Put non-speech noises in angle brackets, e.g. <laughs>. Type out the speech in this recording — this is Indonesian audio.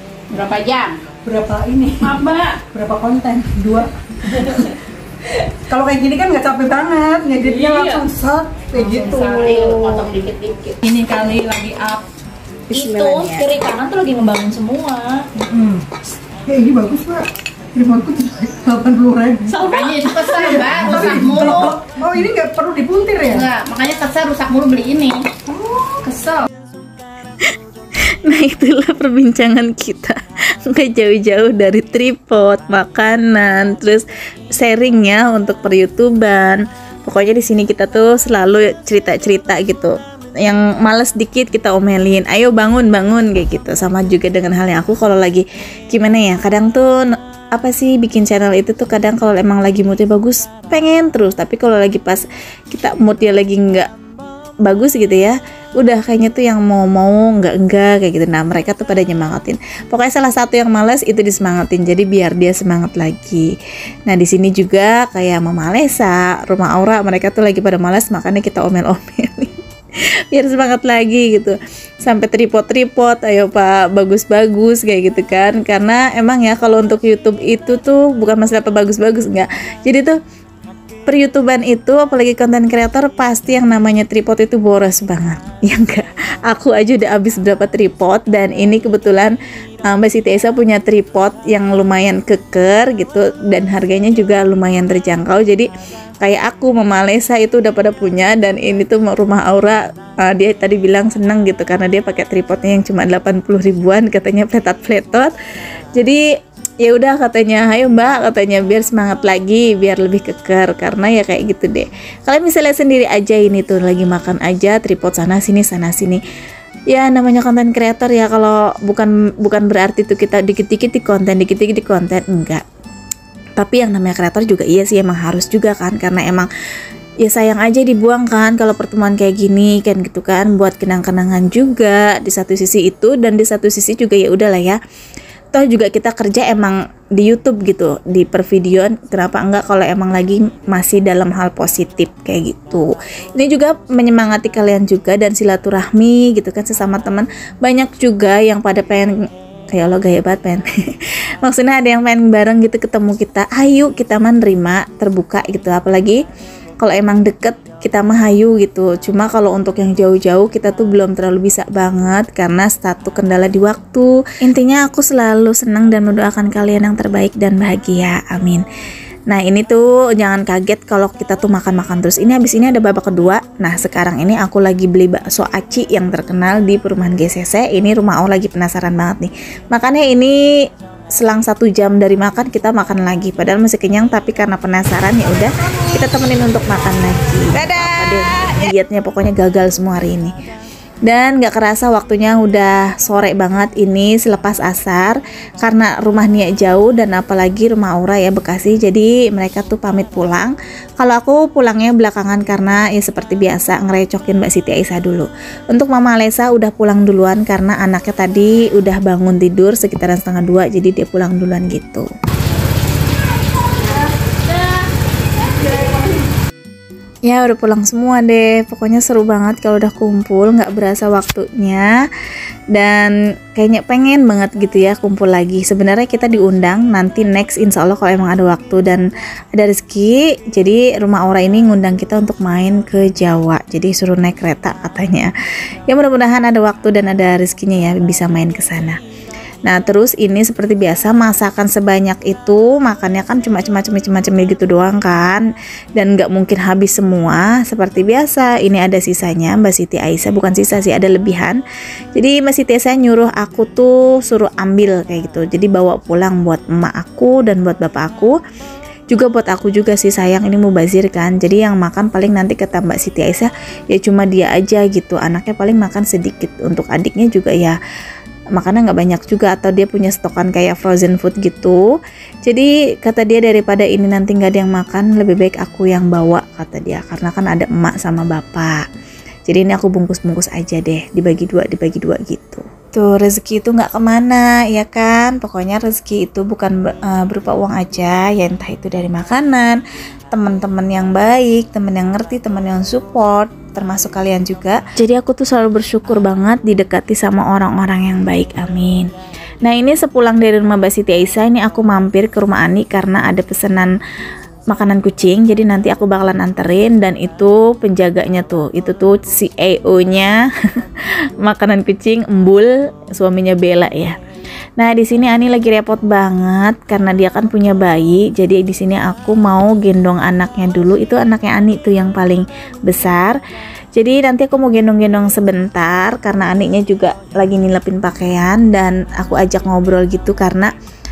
Berapa jam? Berapa ini? Apa? Berapa konten? Dua. <laughs> Kalau kayak gini kan nggak capek banget, ngeditnya Iya. langsung set kayak gitu. Sambil potong dikit-dikit. ini kali lagi up itu kiri kanan tuh lagi ngebangun semua Hmm. Ya ini bagus pak. Remote ku delapan puluh ribu. Makanya itu kesel, Mbak. Rusak mulu. Oh ini nggak perlu dipuntir ya? Enggak, makanya kesel rusak mulu beli ini. Kesel. Nah itulah perbincangan kita nggak jauh-jauh dari tripod, makanan, terus sharingnya untuk per youtuban. Pokoknya di sini kita tuh selalu cerita-cerita gitu. Yang males dikit kita omelin, ayo bangun bangun kayak gitu. Sama juga dengan hal yang aku kalau lagi gimana ya, kadang tuh apa sih bikin channel itu tuh kadang kalau emang lagi moodnya bagus pengen terus tapi kalau lagi pas kita moodnya lagi nggak bagus gitu ya udah kayaknya tuh yang mau mau nggak enggak kayak gitu. Nah mereka tuh pada nyemangatin. Pokoknya salah satu yang males itu disemangatin jadi biar dia semangat lagi. Nah di sini juga kayak Mama Lesa rumah Aura mereka tuh lagi pada malas makanya kita omel-omelin. <laughs> Biar semangat lagi gitu. Sampai tripod-tripod ayo pak bagus-bagus kayak gitu kan. Karena emang ya kalau untuk YouTube itu tuh bukan masalah apa bagus-bagus enggak jadi tuh per YouTubean itu apalagi konten kreator pasti yang namanya tripod itu boros banget. <laughs> Ya enggak? Aku aja udah habis berapa tripod dan ini kebetulan uh, Mbak Siti Esa punya tripod yang lumayan keker gitu dan harganya juga lumayan terjangkau. Jadi kayak aku Mama Lesa itu udah pada punya dan ini tuh rumah Aura uh, dia tadi bilang seneng gitu karena dia pakai tripodnya yang cuma 80 ribuan katanya pletot-pletot. Jadi ya udah katanya ayo mbak katanya biar semangat lagi biar lebih keker karena ya kayak gitu deh. Kalian bisa lihat sendiri aja ini tuh lagi makan aja tripod sana sini sana sini. Ya namanya konten kreator ya kalau bukan bukan berarti tuh kita dikit-dikit di konten dikit-dikit di konten enggak. Tapi yang namanya kreator juga iya sih emang harus juga kan karena emang ya sayang aja dibuang kan kalau pertemuan kayak gini kan gitu kan buat kenang-kenangan juga di satu sisi itu dan di satu sisi juga ya udahlah ya toh juga kita kerja emang di YouTube gitu di pervideoan kenapa enggak kalau emang lagi masih dalam hal positif kayak gitu. Ini juga menyemangati kalian juga dan silaturahmi gitu kan sesama teman. Banyak juga yang pada pengen kayak lo gaya banget pengen. <laughs> Maksudnya ada yang pengen bareng gitu ketemu kita ayo kita menerima terbuka gitu. Apalagi kalau emang deket kita mah hayu gitu cuma kalau untuk yang jauh-jauh kita tuh belum terlalu bisa banget karena satu kendala di waktu intinya aku selalu senang dan mendoakan kalian yang terbaik dan bahagia amin Nah ini tuh jangan kaget kalau kita tuh makan-makan terus. Ini habis ini ada babak kedua. Nah sekarang ini aku lagi beli bakso aci yang terkenal di perumahan GCC. Ini rumah aku lagi penasaran banget nih. Makanya ini selang satu jam dari makan kita makan lagi. Padahal masih kenyang tapi karena penasaran ya udah kita temenin untuk makan lagi. Dadah. Dietnya pokoknya gagal semua hari ini. Dan gak kerasa waktunya udah sore banget ini selepas asar Karena rumah Nia jauh dan apalagi rumah Aura ya Bekasi. Jadi mereka tuh pamit pulang. Kalau aku pulangnya belakangan karena ya seperti biasa ngerecokin Mbak Siti Aisyah dulu. Untuk Mama Alesa udah pulang duluan karena anaknya tadi udah bangun tidur sekitaran setengah dua Jadi dia pulang duluan gitu Ya udah pulang semua deh. Pokoknya seru banget kalau udah kumpul nggak berasa waktunya. Dan kayaknya pengen banget gitu ya kumpul lagi. Sebenarnya kita diundang nanti next insya Allah kalau emang ada waktu dan ada rezeki. Jadi rumah Aura ini ngundang kita untuk main ke Jawa. Jadi suruh naik kereta katanya. Ya mudah-mudahan ada waktu dan ada rezekinya ya bisa main ke sana Nah terus ini seperti biasa masakan sebanyak itu makannya kan cuma cuma cuma cuma cuma gitu doang kan. Dan nggak mungkin habis semua seperti biasa. Ini ada sisanya Mbak Siti Aisyah. Bukan sisa sih ada lebihan. Jadi Mbak Siti Aisyah nyuruh aku tuh suruh ambil kayak gitu. Jadi bawa pulang buat emak aku dan buat bapak aku. Juga buat aku juga sih sayang. Ini mubazir kan. Jadi yang makan paling nanti kata Mbak Siti Aisyah ya cuma dia aja gitu. Anaknya paling makan sedikit. Untuk adiknya juga ya makanan nggak banyak juga atau dia punya stokan kayak frozen food gitu. Jadi kata dia daripada ini nanti nggak ada yang makan lebih baik aku yang bawa kata dia. Karena kan ada emak sama bapak. Jadi ini aku bungkus-bungkus aja deh. Dibagi dua dibagi dua gitu tuh rezeki itu nggak ke mana ya kan pokoknya rezeki itu bukan uh, berupa uang aja ya entah itu dari makanan teman-teman yang baik teman yang ngerti teman yang support termasuk kalian juga. Jadi aku tuh selalu bersyukur banget didekati sama orang-orang yang baik. Amin. Nah ini sepulang dari rumah Mbak Siti Aisyah ini aku mampir ke rumah Ani karena ada pesanan makanan kucing jadi nanti aku bakalan anterin dan itu penjaganya tuh itu tuh CEO nya <laughs> makanan kucing embul suaminya Bella ya Nah, di sini Ani lagi repot banget karena dia kan punya bayi. Jadi di sini aku mau gendong anaknya dulu. Itu anaknya Ani tuh yang paling besar. Jadi nanti aku mau gendong-gendong sebentar karena Aniknya juga lagi nilapin pakaian dan aku ajak ngobrol gitu karena